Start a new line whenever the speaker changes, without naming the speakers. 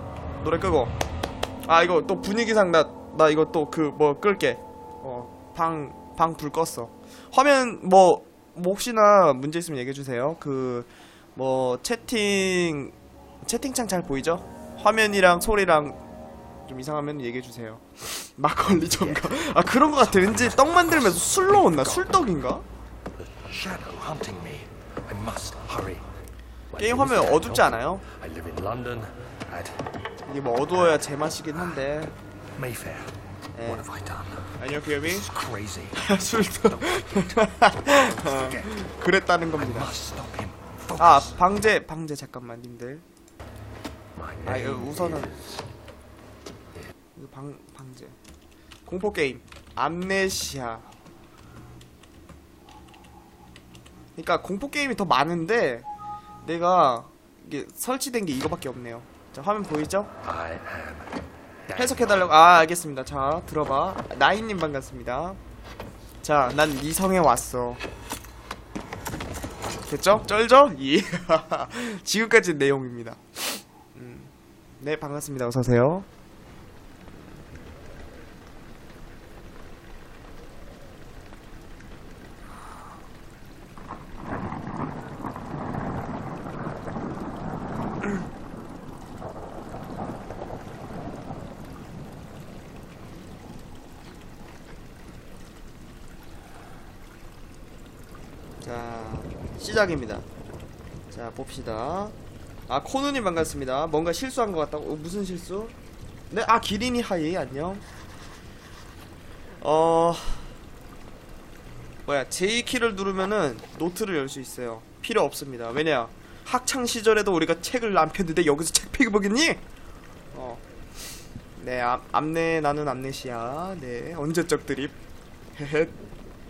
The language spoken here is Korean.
노래 끄고. 아 이거 또 분위기상 나 나 이거 또 그 뭐 끌게. 어방 방 불 껐어. 화면 뭐, 뭐 혹시나 문제 있으면 얘기해 주세요. 그 뭐 채팅 채팅창 잘 보이죠? 화면이랑 소리랑 좀 이상하면 얘기해 주세요. 막걸리 전가 아 그런 거 같아. 왠지 떡 만들면서 술 넣었나? 술떡인가?
The shadow hunting me. I must hurry.
게임 화면. 어둡지 않아요? 이게 뭐 어두워야 제맛이긴 한데. 예.
Done?
안녕. 술떡
Forget.
그랬다는 겁니다. 아 방제 방제 잠깐만 님들 아 이거 우선은 이거 방 방제 공포 게임 암네시아 그러니까 공포 게임이 더 많은데 내가 이게 설치된 게 이거밖에 없네요. 자 화면 보이죠? 해석해달라고 아 알겠습니다. 자 들어봐. 나인님 반갑습니다. 자 난 이 성에 왔어. 됐죠? 쩔죠? 예. 지금까지 내용입니다. 음. 네 반갑습니다. 어서오세요 자 시작입니다 자 봅시다 아 코누님 반갑습니다 뭔가 실수한 것 같다고 어, 무슨 실수? 네 아 기린이 하이 안녕 어 뭐야 J키를 누르면은 노트를 열 수 있어요 필요 없습니다 왜냐 학창 시절에도 우리가 책을 안 폈는데 여기서 책 피보겠니? 어. 네, 암, 암내 나는 암내시야. 네, 언제적 드립. 헤헤.